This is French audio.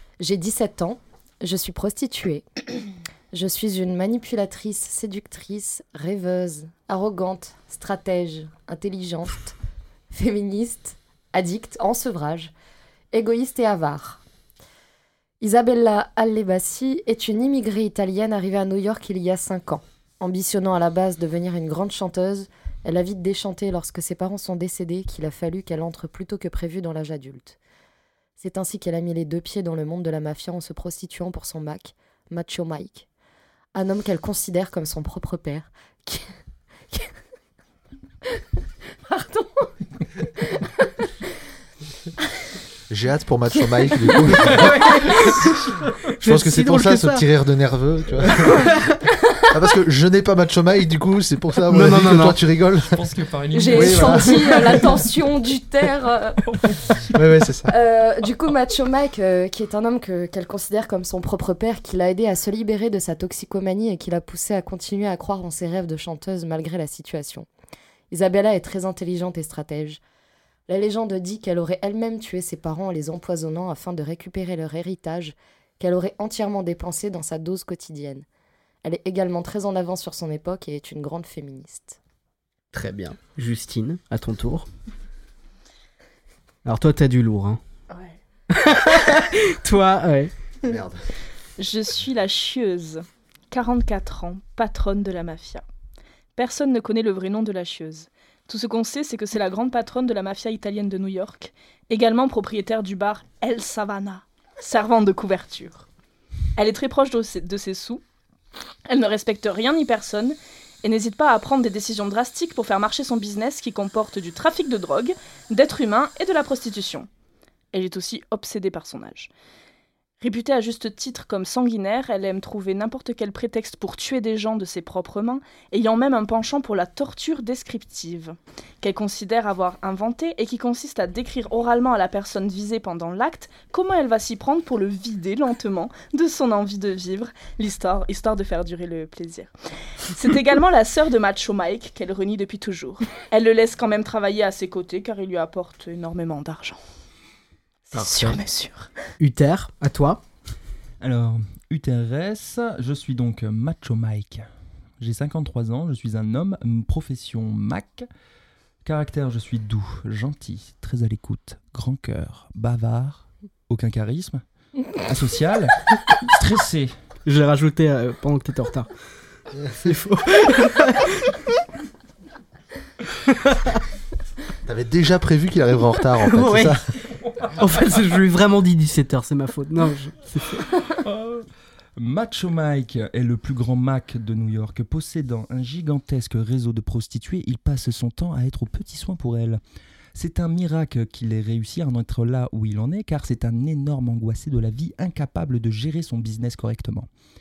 J'ai 17 ans. Je suis prostituée. Je suis une manipulatrice, séductrice, rêveuse, arrogante, stratège, intelligente, féministe, addicte, ensevrage, égoïste et avare. Isabella Allebassi est une immigrée italienne arrivée à New York il y a 5 ans. Ambitionnant à la base devenir une grande chanteuse, elle a vite déchanté lorsque ses parents sont décédés qu'il a fallu qu'elle entre plus tôt que prévu dans l'âge adulte. C'est ainsi qu'elle a mis les deux pieds dans le monde de la mafia en se prostituant pour son Mac, Macho Mike, un homme qu'elle considère comme son propre père. qui- qui- Pardon J'ai hâte pour Macho Mike, du coup. je pense que Si c'est pour drôle ça, que ce ça. petit rire de nerveux, tu vois. Ah, parce que je n'ai pas Macho Mike, du coup, c'est pour ça à mon Non, avis, non, non, que non. toi tu rigoles. Je pense que par une J'ai Oui, voilà. senti euh, la tension du terre. euh. Ouais, ouais, c'est ça. Euh, du coup, Macho Mike, euh, qui est un homme que- qu'elle considère comme son propre père, qui l'a aidé à se libérer de sa toxicomanie et qui l'a poussé à continuer à croire en ses rêves de chanteuse malgré la situation. Isabella est très intelligente et stratège. La légende dit qu'elle aurait elle-même tué ses parents en les empoisonnant afin de récupérer leur héritage, qu'elle aurait entièrement dépensé dans sa dose quotidienne. Elle est également très en avance sur son époque et est une grande féministe. Très bien. Justine, à ton tour. Alors toi, t'as du lourd. Hein. toi, ouais. Merde. Je suis la chieuse, 44 ans, patronne de la mafia. Personne ne connaît le vrai nom de la chieuse. Tout ce qu'on sait, c'est que c'est la grande patronne de la mafia italienne de New York, également propriétaire du bar El Savana, servante de couverture. Elle est très proche de ses, de ses sous, elle ne respecte rien ni personne, et n'hésite pas à prendre des décisions drastiques pour faire marcher son business qui comporte du trafic de drogue, d'êtres humains et de la prostitution. Elle est aussi obsédée par son âge. Réputée à juste titre comme sanguinaire, elle aime trouver n'importe quel prétexte pour tuer des gens de ses propres mains, ayant même un penchant pour la torture descriptive, qu'elle considère avoir inventée et qui consiste à décrire oralement à la personne visée pendant l'acte comment elle va s'y prendre pour le vider lentement de son envie de vivre, l'histoire, histoire de faire durer le plaisir. C'est également la sœur de Macho Mike qu'elle renie depuis toujours. Elle le laisse quand même travailler à ses côtés car il lui apporte énormément d'argent. C'est Parfait. sur mesure. Uther, à toi. Alors, UTRS, je suis donc Macho Mike. J'ai 53 ans, je suis un homme, m- profession Mac. Caractère, je suis doux, gentil, très à l'écoute, grand cœur, bavard, aucun charisme, asocial, stressé. Je l'ai rajouté euh, pendant que t'étais en retard. C'est faux. T'avais déjà prévu qu'il arriverait en retard, en fait, Ouais. c'est ça En fait, c'est- je lui ai vraiment dit 17h, c'est ma faute. Non, je- c'est faux. Macho Mike est le plus grand Mac de New York. Possédant un gigantesque réseau de prostituées, il passe son temps à être aux petits soins pour elles. C'est un miracle qu'il ait réussi à en être là où il en est, car c'est un énorme angoissé de la vie incapable de gérer son business correctement.